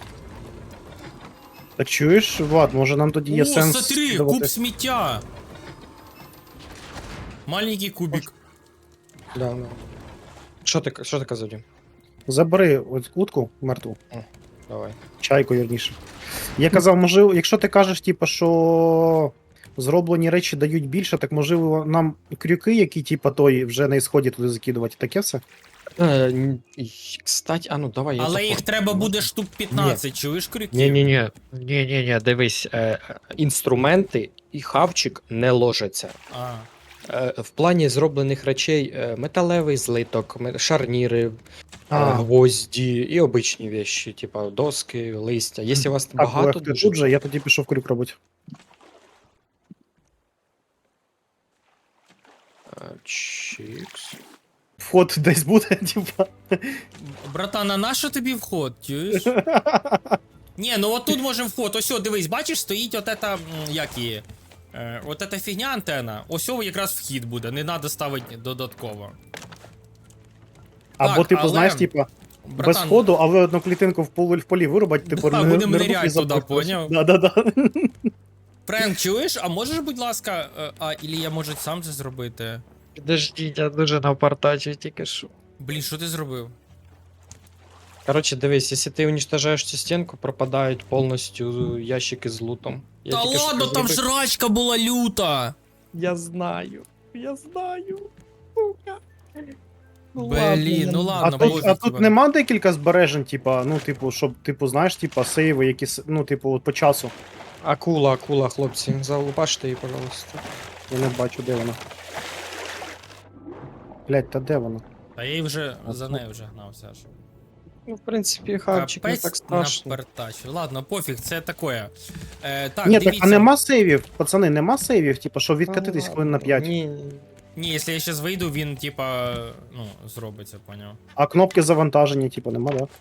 Так чуєш, Влад, може нам тоді є О, сенс. смотри, куб сміття. Маленький кубик. Да, да. Що ти, що ти казав, Дім? Забери от утку мертву, Давай. чайку вірніше. Я казав, можливо, якщо ти кажеш, типу, що зроблені речі дають більше, так можливо нам крюки, які, типу, той вже на ісході туди закидувати, таке все? Е, кстати, а ну давай я Але їх треба буде штук 15, чуєш крюків? Ні-ні-ні. Ні-ні-ні, дивись. Е, інструменти і хавчик не ложаться. А, Е, в плані зроблених речей е, металевий злиток, ме- шарніри, е, А. гвозді і обичні вещі, типа доски, листя. Якщо у вас Так, багато, Олег, ти дуже- тут же, я тоді пішов крюк робити. Е, Чікс. Вход десь буде, типа. братан, а на що тобі вход, чуєш? Ні, ну от тут може вход. Ось, о, дивись, бачиш, стоїть от ета, м, як її. Е, от ета фігня антена. Ось о, якраз вхід буде, не треба ставити додатково. Або, Так, типу, але- знаєш, типа, без Братан, ходу, але одну клітинку в полі, в полі вирубать, типу, Да, будемо не нирять туди, поняв? Да, да, да. Френк, чуєш? А можеш, будь ласка, е, а, ілі я можу сам це зробити? Подождіть, я дуже напортачив тільки що. Блін, що ти зробив? Коротше, дивись, якщо ти уничтожаєш цю стінку, пропадають повністю ящики з лутом. Я Та тільки що ладно, там зробив. жрачка була люта. Я знаю. Я знаю. Сука. Ну Блін, ну А ладно, тут, а тут нема декілька збережень, типа, ну, типу, щоб, типу, знаєш, типа, сейви, якісь, ну, типу, от по часу. Акула, акула, хлопці, залупаште її, пожалуйста. Я не бачу, де вона. Блять, та де вона? Та я вже за нею вже гнався аж. Ну, в принципі, хавчик не Капець так страшно. напертачив. Ладно, пофіг, це таке. Е, так, Ні, так, дивіться. а нема сейвів, пацани, нема сейвів, типу, щоб відкатитись Та хвилин на 5. Ні, ні. Ні, якщо я зараз вийду, він, типа, ну, зробиться, поняв. А кнопки завантаження, типу, нема, да?